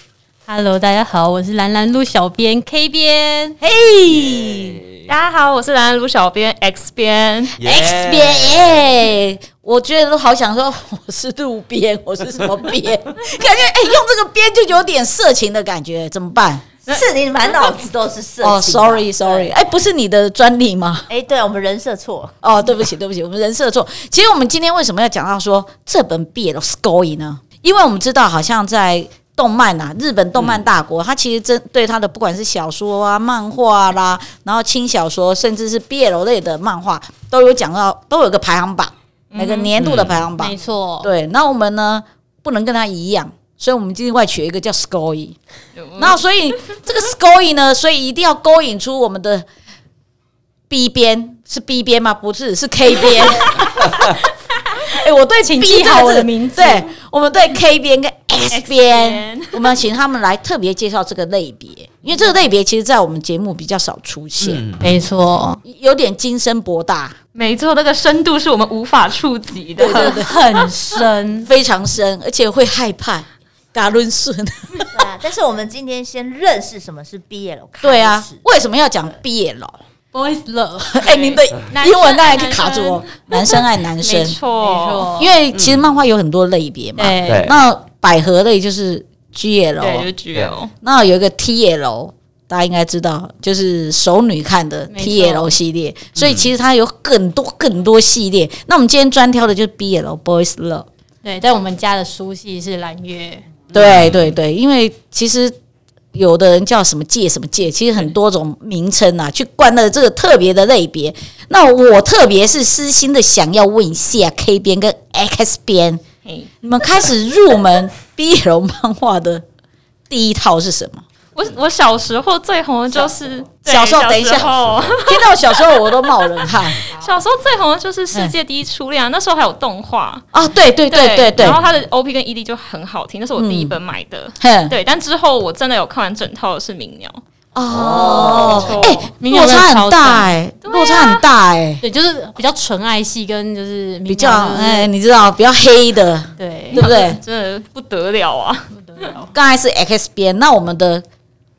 Hello，大家好，我是蓝蓝路小编 K 编。嘿、大家好，我是蓝蓝卢小编 X 编， X 边哎、我觉得都好想说我是路边，我是什么边？感觉哎、用这个边就有点色情的感觉，怎么办？是你满脑子都是色情。哦，sorry sorry，哎、不是你的专利吗？哎，对我们人设错，哦，对不起对不起，我们人设错。其实我们今天为什么要讲到说这本 BL Scoy 呢？因为我们知道好像在。动漫啊，日本动漫大国，它其实针对它的不管是小说啊、漫画啦、然后轻小说，甚至是 BL 类的漫画，都有讲到，都有个排行榜，每个年度的排行榜。没错，对，那我们呢不能跟他一样，所以我们另外取了一个叫 Scoy。那所以这个 Scoy 呢，所以一定要勾引出我们的 B 边是 B 边吗？不是，是 K 边。哎、我对请 B 记这好个我的字名字对我们对 K 边跟 X 边边，我们请他们来特别介绍这个类别，因为这个类别其实在我们节目比较少出现，嗯没错，有点精深博大。没错，那个深度是我们无法触 及的。很深。非常深，而且会害怕。嘎伦顺，对啊。 但是我们今天先认识什么是 BL 开始。对啊， 为什么要讲 BL？ Boys love， 哎、您的男英文生刚才爱就男卡住生哦，男生爱男生没，错，因为其实漫画有很多类别嘛，对对那百合类就是 GL，对，就是 GL，那有一个 TL，大家应该知道，就是熟女看的没错 TL 系列，所以其实它有更多更多系列。那我们今天专挑的就是 BL Boys Love。对，在我们家的书系是蓝月，对对对，因为其实有的人叫什么界什么界，其实很多种名称啊，去冠了这个特别的类别。那我特别是私心的想要问一下 K 边跟 X 边，嘿你们开始入门 BL 漫画的第一套是什么？我我小时候最红的就是对小时候等一下小时候听到小时候我都冒冷汗小时候最红的就是《世界第一初恋》啊，那时候还有动画，啊！对对对对对然，后它的 OP 跟 ED 就很好听，那是我第一本买的。哼对，但之后我真的有看完整套的是《鸣鸟》，哦，哎、明落年会差很超大正哎、落差很大哎、对，就是比较纯爱系跟就是比比哎较哎、你知道比较黑的，对对不对？ 真的不得了啊！刚才是 X 边，那我们的